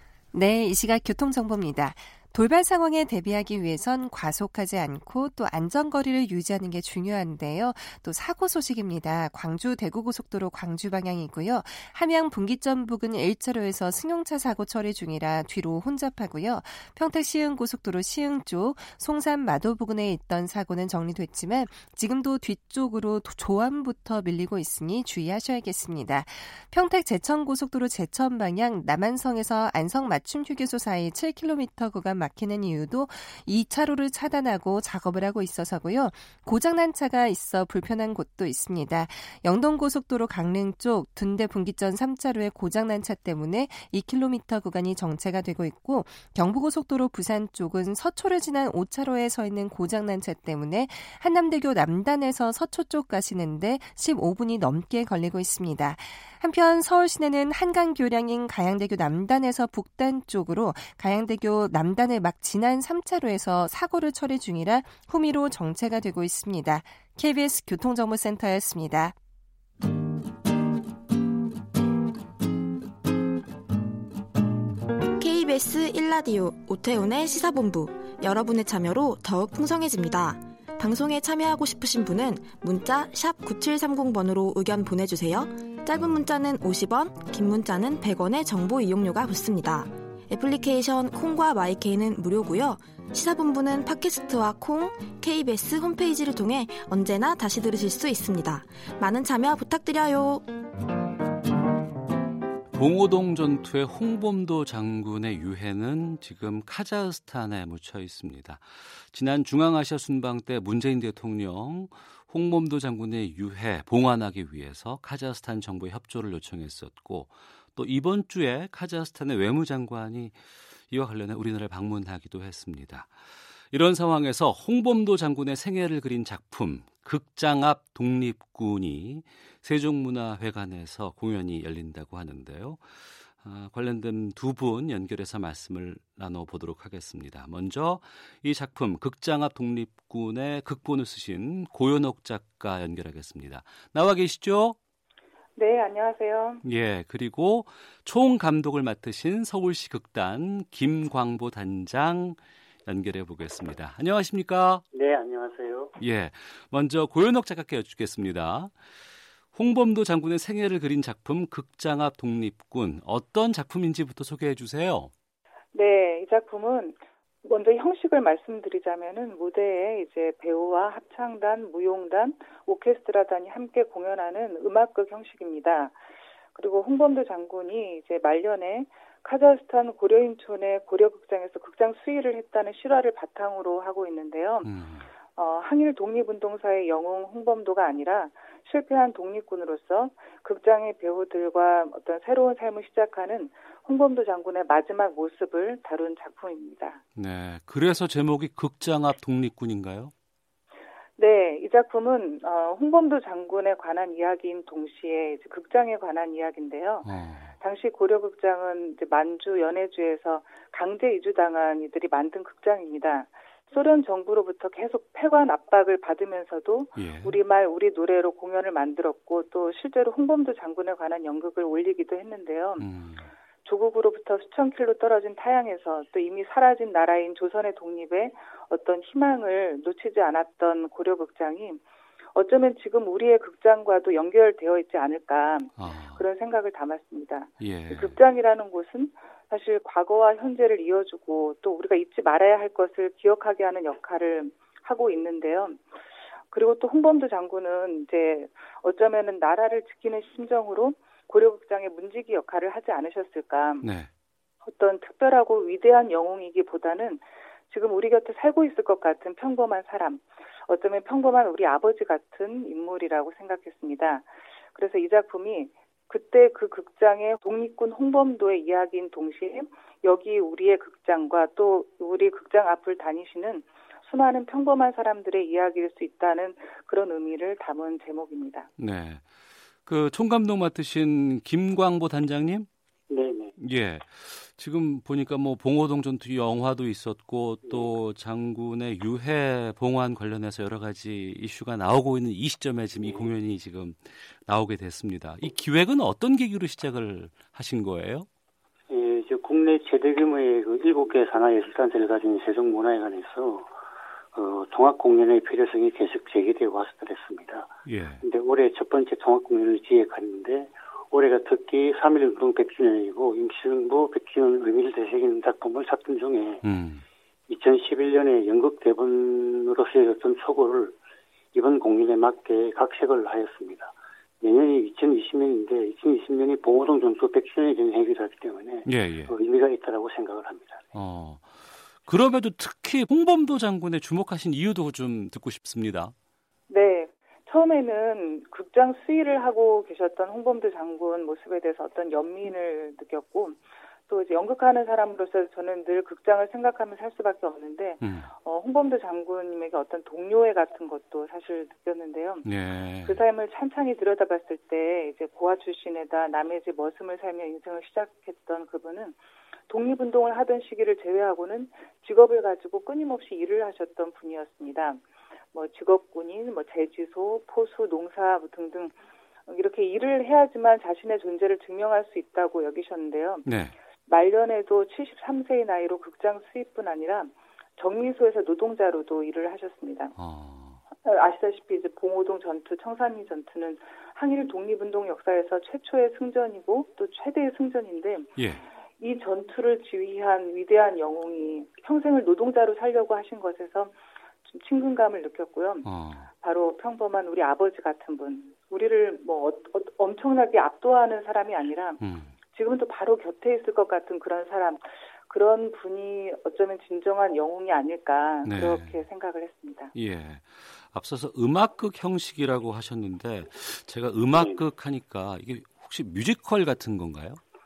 네, 이 시각 교통정보입니다. 돌발 상황에 대비하기 위해선 과속하지 않고 또 안전거리를 유지하는 게 중요한데요. 또 사고 소식입니다. 광주 대구고속도로 광주 방향이고요. 함양 분기점 부근 1차로에서 승용차 사고 처리 중이라 뒤로 혼잡하고요. 평택 시흥 고속도로 시흥 쪽 송산 마도 부근에 있던 사고는 정리됐지만 지금도 뒤쪽으로 조암부터 밀리고 있으니 주의하셔야겠습니다. 평택 제천 고속도로 제천 방향 남한성에서 안성 맞춤 휴게소 사이 7km 구간 막히는 이유도 2차로를 차단하고 작업을 하고 있어서고요. 고장난 차가 있어 불편한 곳도 있습니다. 영동고속도로 강릉 쪽 둔대 분기점 3차로에 고장난 차 때문에 2km 구간이 정체가 되고 있고 경부고속도로 부산 쪽은 서초를 지난 5차로에 서 있는 고장난 차 때문에 한남대교 남단에서 서초 쪽 가시는데 15분이 넘게 걸리고 있습니다. 한편 서울 시내는 한강 교량인 가양대교 남단에서 북단 쪽으로 가양대교 남단 을막 지난 3차로에서 사고를 처리 중이라 후미로 정체가 되고 있습니다. KBS 교통정보센터였습니다. KBS 1라디오 오태훈의 시사본부 여러분의 참여로 더욱 풍성해집니다. 방송에 참여하고 싶으신 분은 문자 9730번으로 의견 보내주세요. 짧은 문자는 50원, 긴 문자는 100원의 정보 이용료가 붙습니다. 애플리케이션 콩과 마이케이는 무료고요. 시사본부는 팟캐스트와 콩, KBS 홈페이지를 통해 언제나 다시 들으실 수 있습니다. 많은 참여 부탁드려요. 봉오동 전투의 홍범도 장군의 유해는 지금 카자흐스탄에 묻혀 있습니다. 지난 중앙아시아 순방 때 문재인 대통령 홍범도 장군의 유해 봉환하기 위해서 카자흐스탄 정부의 협조를 요청했었고 또 이번 주에 카자흐스탄의 외무장관이 이와 관련해 우리나라를 방문하기도 했습니다. 이런 상황에서 홍범도 장군의 생애를 그린 작품 극장 앞 독립군이 세종문화회관에서 공연이 열린다고 하는데요. 아, 관련된 두 분 연결해서 말씀을 나눠보도록 하겠습니다. 먼저 이 작품 극장 앞 독립군의 극본을 쓰신 고현옥 작가 연결하겠습니다. 나와 계시죠? 네, 안녕하세요. 예, 그리고 총 감독을 맡으신 서울시 극단 김광보 단장 연결해 보겠습니다. 안녕하십니까? 네, 안녕하세요. 예, 먼저 고현옥 작가께 여쭙겠습니다. 홍범도 장군의 생애를 그린 작품 극장 앞 독립군 어떤 작품인지부터 소개해 주세요. 네, 이 작품은 먼저 형식을 말씀드리자면은 무대에 이제 배우와 합창단, 무용단, 오케스트라단이 함께 공연하는 음악극 형식입니다. 그리고 홍범도 장군이 이제 말년에 카자흐스탄 고려인촌의 고려극장에서 극장 수의를 했다는 실화를 바탕으로 하고 있는데요. 음. 어, 항일 독립운동사의 영웅 홍범도가 아니라 실패한 독립군으로서 극장의 배우들과 어떤 새로운 삶을 시작하는 홍범도 장군의 마지막 모습을 다룬 작품입니다. 네, 그래서 제목이 극장 앞 독립군인가요? 네, 이 작품은 어, 홍범도 장군에 관한 이야기인 동시에 극장에 관한 이야기인데요. 어. 당시 고려극장은 만주 연해주에서 강제 이주당한 이들이 만든 극장입니다. 소련 정부로부터 계속 폐관 압박을 받으면서도 예. 우리말 우리 노래로 공연을 만들었고 또 실제로 홍범도 장군에 관한 연극을 올리기도 했는데요. 음. 조국으로부터 수천 킬로 떨어진 타양에서 또 이미 사라진 나라인 조선의 독립에 어떤 희망을 놓치지 않았던 고려극장이 어쩌면 지금 우리의 극장과도 연결되어 있지 않을까 아. 그런 생각을 담았습니다. 예. 극장이라는 곳은 사실 과거와 현재를 이어주고 또 우리가 잊지 말아야 할 것을 기억하게 하는 역할을 하고 있는데요. 그리고 또 홍범도 장군은 이제 어쩌면은 나라를 지키는 심정으로 고려극장의 문지기 역할을 하지 않으셨을까. 네. 어떤 특별하고 위대한 영웅이기보다는 지금 우리 곁에 살고 있을 것 같은 평범한 사람, 어쩌면 평범한 우리 아버지 같은 인물이라고 생각했습니다. 그래서 이 작품이 그때 그 극장의 독립군 홍범도의 이야기인 동시에 여기 우리의 극장과 또 우리 극장 앞을 다니시는 수많은 평범한 사람들의 이야기일 수 있다는 그런 의미를 담은 제목입니다. 네. 그 총감독 맡으신 김광보 단장님? 네네. 예. 지금 보니까 뭐 봉오동 전투 영화도 있었고 또 장군의 유해 봉환 관련해서 여러 가지 이슈가 나오고 있는 이 시점에 지금 이 공연이 지금 나오게 됐습니다. 이 기획은 어떤 계기로 시작을 하신 거예요? 예, 저 국내 최대 규모의 그 7개 산하예술단체를 가진 세종문화회관에서 어, 통합공연의 필요성이 계속 제기되어 왔었습니다. 예. 근데 올해 첫 번째 통합공연을 기획하는데 올해가 특히 3.1운동 100주년이고 임시정부 100주년 의미를 되새기는 작품을 찾던 중에 음. 2011년에 연극 대본으로 쓰여졌던 초고를 이번 공연에 맞게 각색을 하였습니다. 내년이 2020년인데 2020년이 봉오동 전투 100주년이 되는 해기를 하기 때문에 예, 예. 의미가 있다라고 생각을 합니다. 어. 그럼에도 특히 홍범도 장군에 주목하신 이유도 좀 듣고 싶습니다. 네. 처음에는 극장 수의를 하고 계셨던 홍범도 장군 모습에 대해서 어떤 연민을 느꼈고 또 이제 연극하는 사람으로서 저는 늘 극장을 생각하면서 할 수밖에 없는데 음. 어, 홍범도 장군님에게 어떤 동료애 같은 것도 사실 느꼈는데요. 네. 그 삶을 찬찬히 들여다봤을 때 이제 고아 출신에다 남의 집 머슴을 살며 인생을 시작했던 그분은 독립운동을 하던 시기를 제외하고는 직업을 가지고 끊임없이 일을 하셨던 분이었습니다. 뭐 직업군인, 뭐 제지소, 포수, 농사 등등 이렇게 일을 해야지만 자신의 존재를 증명할 수 있다고 여기셨는데요. 네. 말년에도 73세의 나이로 극장 수입뿐 아니라 정민소에서 노동자로도 일을 하셨습니다. 어. 아시다시피 이제 봉오동 전투, 청산리 전투는 항일 독립운동 역사에서 최초의 승전이고 또 최대의 승전인데 예. 이 전투를 지휘한 위대한 영웅이 평생을 노동자로 살려고 하신 것에서 좀 친근감을 느꼈고요. 어. 바로 평범한 우리 아버지 같은 분. 우리를 뭐 어, 어, 엄청나게 압도하는 사람이 아니라 음. 지금은 또 바로 곁에 있을 것 같은 그런 사람. 그런 분이 어쩌면 진정한 영웅이 아닐까 네. 그렇게 생각을 했습니다. 예. 앞서서 음악극 형식이라고 하셨는데 제가 음악극 하니까 이게 혹시 뮤지컬 같은 건가요?